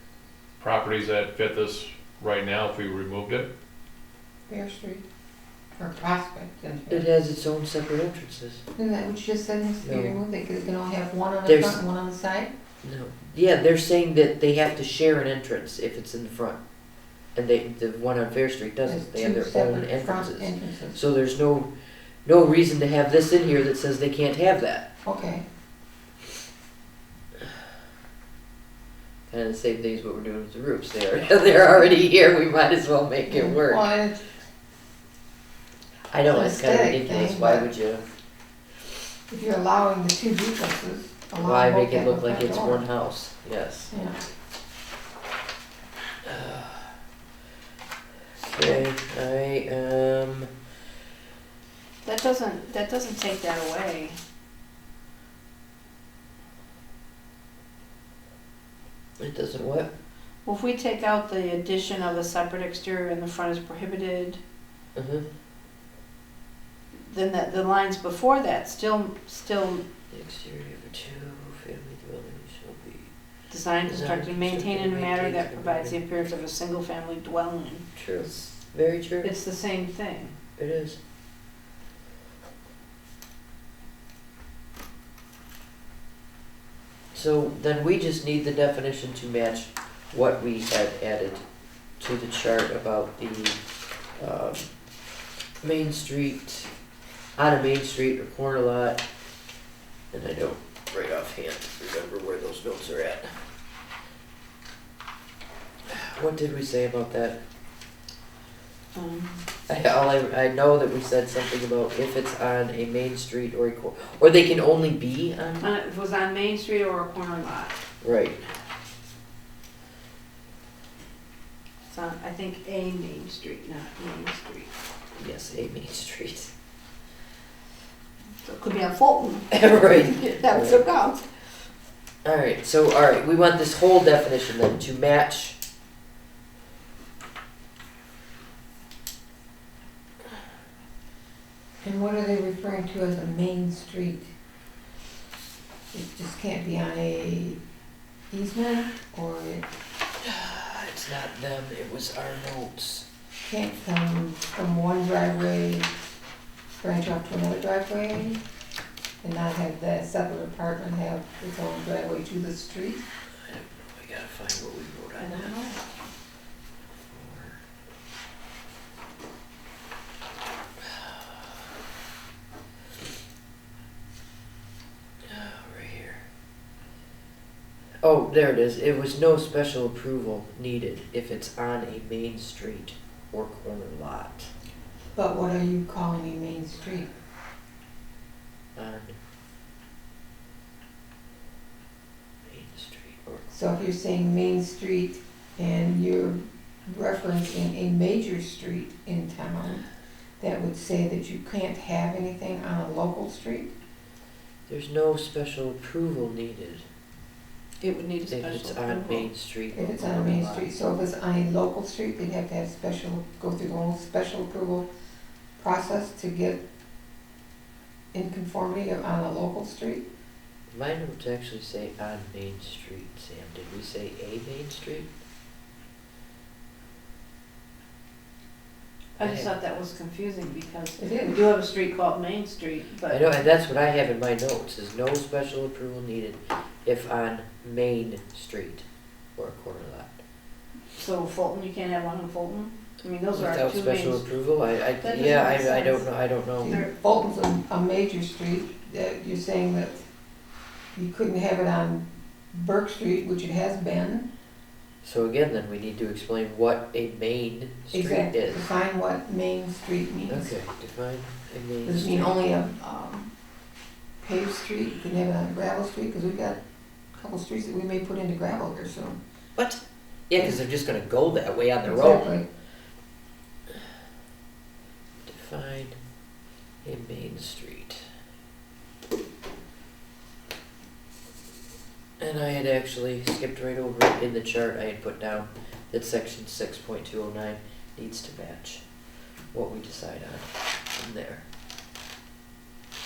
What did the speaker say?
properties that fit this right now if we removed it? Fair Street, or Prospect, and It has its own separate entrances. Isn't that what you just said, Mr. No. Beardmore? They could, they can only have one on the There's- front and one on the side? No. Yeah, they're saying that they have to share an entrance if it's in the front. And they, the one on Fair Street There's doesn't, they have two their own separate front entrances. So there's no, no reason to have this in here that says they can't have that. Okay, Kind of the same thing as what we're doing with the roofs, they are, they're already here, we might as well make it work. well, it's, I know, it's kind of Aesthetic ridiculous, thing, why but- would you, if you're allowing the two duplexes, allow why both make to it have look a like front it's door. one house? Yes. Yeah, Okay, I, um, That doesn't, that doesn't take that away. it doesn't what? Well, if we take out the addition of a separate exterior and the front is prohibited, Uh-huh. then that, the lines before that still, still The exterior of a two-family dwelling shall be designed, constructed, Designed, maintained in a constructed, manner that maintained, provides the appearance of a single-family dwelling. True. Very true. It It's the same thing. is. So then we just need the definition to match what we had added to the chart about the, um, Main Street, on a Main Street or corner lot. And I don't right offhand remember where those notes are at. What did we say about that? Um, I, all I, I know that we said something about if it's on a main street or a cor- or they can only be on on- If Uh, it was on Main Street or a corner lot, right. it's on, I think, a Main Street, not Main Street. Yes, a main street. So it could be on Fulton. right. That would still count. All right. So all right, we want this whole definition then to match. and what are they referring to as a main street? It just can't be on a easement, or it It's not them. It was our notes. can't come from one driveway, branch off to another driveway, and not have that separate apartment have its own driveway to the street? I gotta find what we wrote I on don't that. know. Oh, right here. Oh, there it is. It was no special approval needed if it's on a main street or corner lot. But what are you calling a main street? on Main Street or So if you're saying main street and you're referencing a major street in town, that would say that you can't have anything on a local street? there's no special approval needed It would need a if special it's on approval. Main Street. If or it's on a main lot. street, so if it's on a local street, they'd have to have special, go through the whole special approval process to get in conformity of- on a local street? My notes actually say on Main Street, Sam. Did we say a Main Street? I just thought that was confusing because It we is. do have a street called Main Street, I but know, and that's what I have in my notes, is no special approval needed if on Main Street or corner lot. so Fulton, you can't have one in Fulton? I mean, those are our Without two special main. approval, I, I, doesn't yeah, make I, I don't sense. know, I don't know. There- Fulton's a, a major street, that you're saying that you couldn't have it on Burke Street, which it has been. So again, then we need to explain what a Main Street is. Exactly. Define what main street means. Okay, define a main Does it mean street. only a, um, paved street, you can have it on gravel street, cause we've got a couple streets that we may put into gravel here soon. Yeah, because they're just gonna go that way on their own. Exactly. Define a main street. And I had actually skipped right over it in the chart I had put down that section six point two oh nine needs to match what we decide on from there.